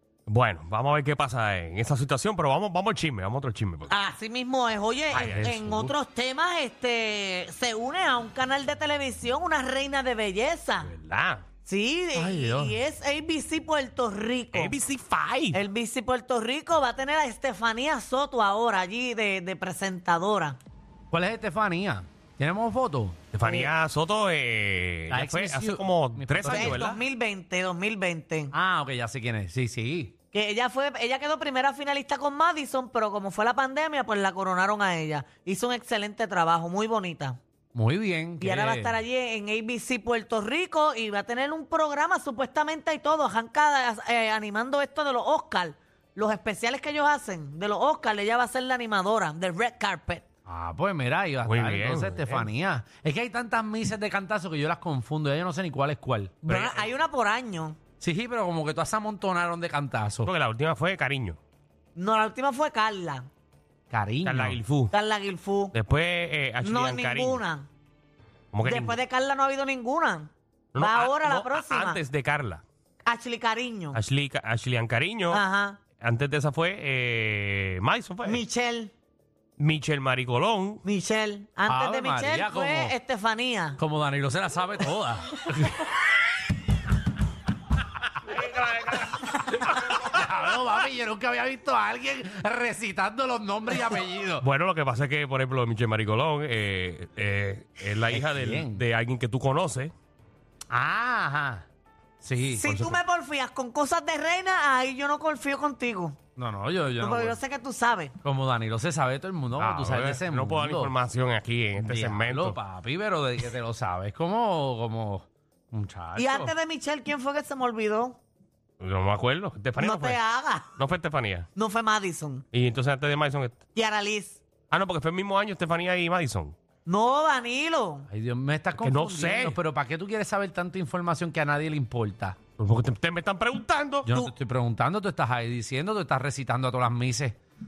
Bueno, vamos a ver qué pasa en esa situación, pero vamos, vamos al chisme, vamos a otro chisme. porque- Así mismo es. Oye, Ay, en, Jesús. en otros temas, este se une a un canal de televisión, una reina de belleza. ¿Verdad? Sí, y- Ay, y, Dios. es ABC Puerto Rico. ABC 5. El BC Puerto Rico va a tener a Estefanía Soto ahora allí de, de presentadora. ¿Cuál es Estefanía? ¿Tenemos foto? Estefanía Soto eh, la ya ex fue Miss hace U- como Miss tres Puerto años, En Rico. ¿verdad? 2020, 2020. Ah, ok, ya sé quién es. Sí, sí. Que ella fue, ella quedó primera finalista con Madison, pero como fue la pandemia, pues la coronaron a ella. Hizo un excelente trabajo, muy bonita. Muy bien. Y ahora va a estar allí en ABC Puerto Rico y va a tener un programa supuestamente y todo, Janca eh, animando esto de los Oscars. Los especiales que ellos hacen de los Oscars, ella va a ser la animadora del Red Carpet. Ah, pues mira, iba a Muy estar bien, entonces muy bien. Estefanía. Es que hay tantas mises de cantazo que yo las confundo. Ya yo no sé ni cuál es cuál. Bueno, hay una por año. Sí, sí, pero como que todas se amontonaron de cantazo. Porque la última fue Cariño. No, la última fue Carla. Cariño. Carla Guilfú. Carla Guilfú. Después eh, Ashley No, and Cariño. ninguna. ¿Cómo que Después ninguna? de Carla no ha habido ninguna. No, no, Va a- ahora no, la a- próxima. Antes de Carla. Ashley Cariño. Ashley, Ca- Ashley and Cariño. Ajá. Antes de esa fue eh, Madison, fue. Michelle. Michelle Maricolón. Michelle. Antes Ave de Michelle María, fue ¿cómo? Estefanía. Como Danilo se la sabe toda. Diablo, papi, yo nunca había visto a alguien recitando los nombres y apellidos. Bueno, lo que pasa es que, por ejemplo, Michelle Maricolón eh, eh, es la hija del- quién? de alguien que tú conoces. Ah, ajá. Sí. Si tú me porfías con cosas de reina, ahí yo no confío contigo. No, no, yo, yo No, no. porque yo sé que tú sabes. Como Danilo se sabe todo el mundo, como Ah, tú sabes de bebé, ese no mundo. puedo dar información aquí en este Diablo, segmento. papi, pero de que te lo sabes como, como muchacho. Y antes de Michelle, ¿quién fue que se me olvidó? No me acuerdo. Estefanía no, no te fue. hagas. No fue Estefanía. No fue Madison. Y entonces antes de Madison. est- Y Araliz. Ah, no, porque fue el mismo año Estefanía y Madison. No, Danilo. Ay, Dios, me estás Que no confundiendo. sé. Pero ¿para qué tú quieres saber tanta información que a nadie le importa? Pues Porque ustedes me están preguntando. Yo no Tú- te estoy preguntando, tú estás ahí diciendo, tú estás recitando a todas las mises.